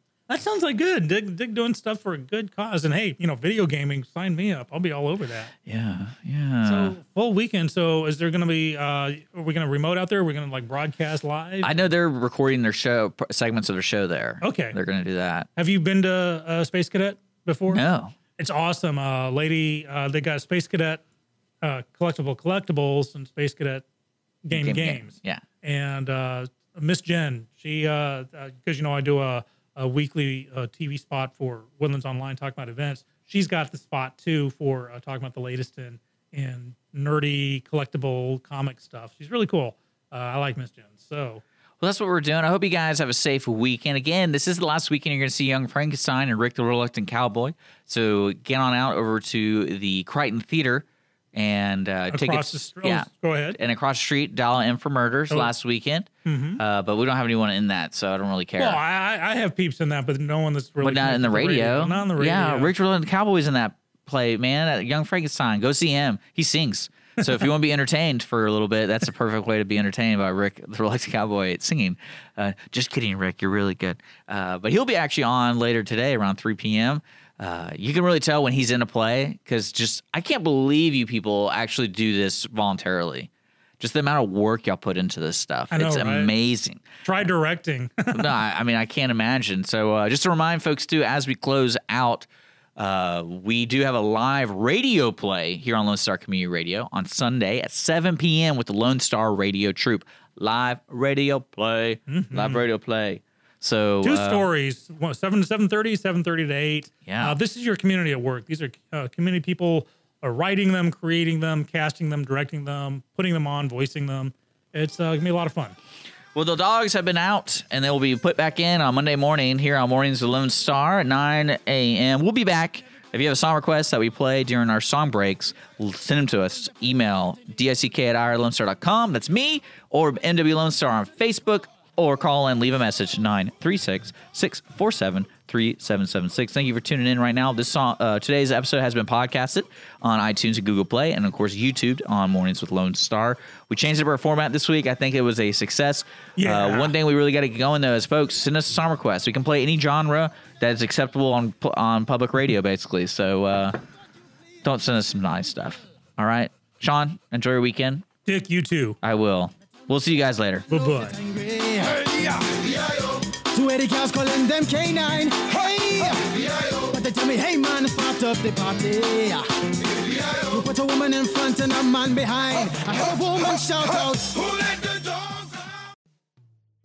That sounds like good. Dig, Dick doing stuff for a good cause. And hey, you know, video gaming, sign me up. I'll be all over that. yeah, yeah. So full weekend. So is there going to be? Uh, are we going to remote out there? We're going to like broadcast live? I know they're recording their show segments of their show there. Okay. they're gonna do that. Have you been to uh, Space Cadet before? No. It's awesome. Uh, lady, uh, they got Space Cadet uh, collectible collectibles and Space Cadet game, Game- games. yeah. And uh, Miss Jen, she because you know I do a, a weekly uh, TV spot for Woodlands Online talking about events. She's got the spot too for uh, talking about the latest in in nerdy collectible comic stuff. She's really cool. Uh, I like Miss Jen. So Well, that's what we're doing. I hope you guys have a safe weekend. Again, this is the last weekend you're going to see Young Frankenstein and Rick the Reluctant Cowboy. So get on out over to the Crighton Theater and uh, Across tickets. the str- oh, yeah, go ahead. And across the street, Dial M for Murders Oh. last weekend. Mhm. Uh, but we don't have anyone in that, so I don't really care. well, I, I have peeps in that, but no one that's really but not in the to radio. Not on the radio. Yeah, Rick the Cowboy's in that play, man. At Young Frankenstein. Go see him. He sings. So if you want to be entertained for a little bit, that's a perfect way to be entertained by Rick the Reluctant Cowboy singing. Uh, just kidding, Rick. You're really good. Uh, but he'll be actually on later today around 3 p.m. Uh, you can really tell when he's in a play because just I can't believe you people actually do this voluntarily. Just the amount of work y'all put into this stuff. I know, it's right? amazing Try directing. no, I, I mean I can't imagine. So uh, just to remind folks too, as we close out, uh, we do have a live radio play here on Lone Star Community Radio on Sunday at 7 p.m. with the Lone Star Radio Troupe. Live radio play, live radio play. So Two uh, stories, 7 to 7.30, 7.30 to 8. Yeah. Uh, this is your community at work. These are uh, community people writing them, creating them, casting them, directing them, putting them on, voicing them. It's uh, to be a lot of fun. Well, the dogs have been out and they will be put back in on Monday morning here on Mornings with Lone Star at 9 a.m. We'll be back. If you have a song request that we play during our song breaks, send them to us. Email dick at irlonestar.com. That's me. Or NW Lone Star on Facebook or call and leave a message 936 647 3776. Thank you for tuning in right now. This song, uh, today's episode has been podcasted on iTunes and Google Play, and of course YouTube on Mornings with Lone Star. We changed up our format this week. I think it was a success. Yeah. Uh, one thing we really got to get going though is folks send us a song request. We can play any genre that is acceptable on on public radio, basically. So uh, don't send us some nice stuff. All right, Sean, enjoy your weekend. Dick, you too. I will. We'll see you guys later. Bye bye. Two eighty girls calling them K9. Hey, but they tell me, hey man, start up the party. You put a woman in front and a man behind. I heard a woman shout out. Who let the dogs out?